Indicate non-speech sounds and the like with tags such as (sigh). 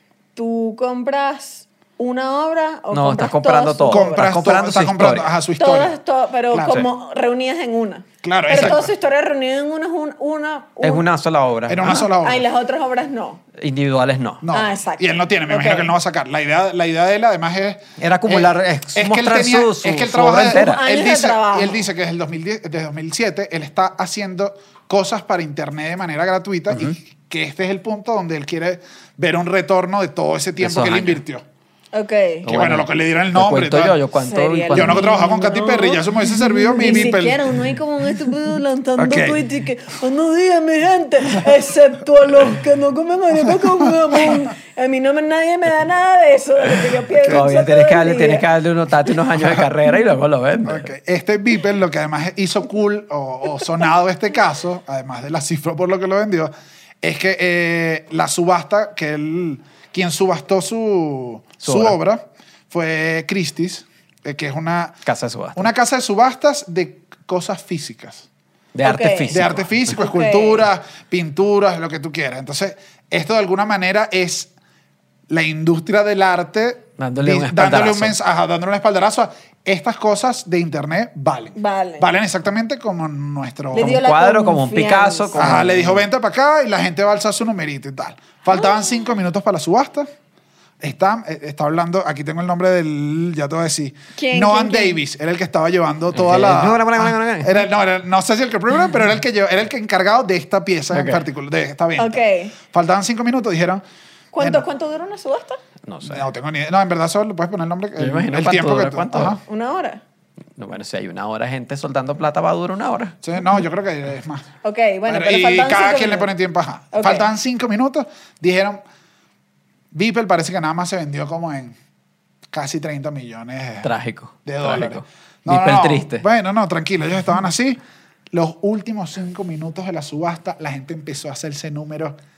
¿tú compras una obra o compras No, Oh. estás todas sus comprando todo. obras? Compras comprando todo, su estás comprando historia. ajá, su historia. Todas, to- pero Claro. como reunidas en una. Claro, Pero exacto. toda su historia reunida en una es un- una. Es un- una sola obra. Era una Ajá. sola obra. Ah, y las otras obras no. Individuales no. No. Ah, exacto. Y él no tiene, me imagino Ok. que él no va a sacar. La idea, la idea de él, además, es. Era acumular, eh, es mostrar su- su- es que él su trabaja obra de- entera. Años Él de dice, trabajo. y él dice que desde el 2010, desde 2007 él está haciendo cosas para Internet de manera gratuita y que este es el punto donde él quiere ver un retorno de todo ese tiempo Esos que él años. invirtió. Ok. Que bueno, lo que le dieron el Lo nombre y cuento tal. yo, yo cuánto. Sería cuánto- Yo no he lindo. trabajado con Katy Perry, ya eso me hubiese servido mi (laughs) Ni Beeple. siquiera uno hay como un estúpido lanzando Ok. tweets y que, buenos días, mi gente, excepto a los que no comen marico con jamón. A mí no me, nadie me da nada de eso, de lo que yo pienso Todavía tienes todo que el darle, día". tienes que darle unos, date unos (laughs) años de carrera y luego lo vendes. Ok, Este Beeple, lo que además hizo cool o, o sonado este caso, además de la cifra por lo que lo vendió, es que eh, la subasta, que él, quien subastó su, Su su, obra. obra. fue Christie's, eh, que es una, Casa de subasta. una casa de subastas de cosas físicas. de Ok. arte físico. De arte físico, esculturas, pinturas, lo que tú quieras. Entonces, esto de alguna manera es la industria del arte Dándole un di- dándole espaldarazo. un mens- ajá, dándole un espaldarazo a estas cosas de internet valen. Valen. Valen exactamente como nuestro... Le Como dio un la cuadro, como un confianza. Picasso, como- Ajá, le dijo, vente para acá y la gente va a alzar su numerito y tal. Faltaban cinco minutos para la subasta. Está, eh, está hablando, aquí tengo el nombre del, ya te voy a decir, ¿Quién, Noam quién, quién? Davis, era el que estaba llevando toda Ok. la... No, no, no, no, no, no. Ah, era- no, era- no sé si el que primero, pero era el que, llevó- era el que encargado de esta pieza Ok. en particular, de esta venta. Ok. Faltaban cinco minutos, dijeron... ¿Cuánto, bueno, ¿Cuánto dura una subasta? No sé. No tengo ni idea. No, en verdad solo le puedes poner el nombre, Yo el, imagino el cuánto tiempo que... dura, tú- cuánto ajá. dura. ¿Una hora? No, bueno, si hay una hora gente soltando plata, va a durar una hora. Sí, no, yo creo que es más. Ok, bueno, pero y faltaban cada cinco quien le minutos. pone tiempo, ajá. Ok. Faltaban cinco minutos. Dijeron, Beeple parece que nada más se vendió como en casi 30 millones de, Trágico. de trágico. dólares. Beeple triste. Bueno, no, tranquilo, ellos estaban así. Los últimos cinco minutos de la subasta, la gente empezó a hacerse números.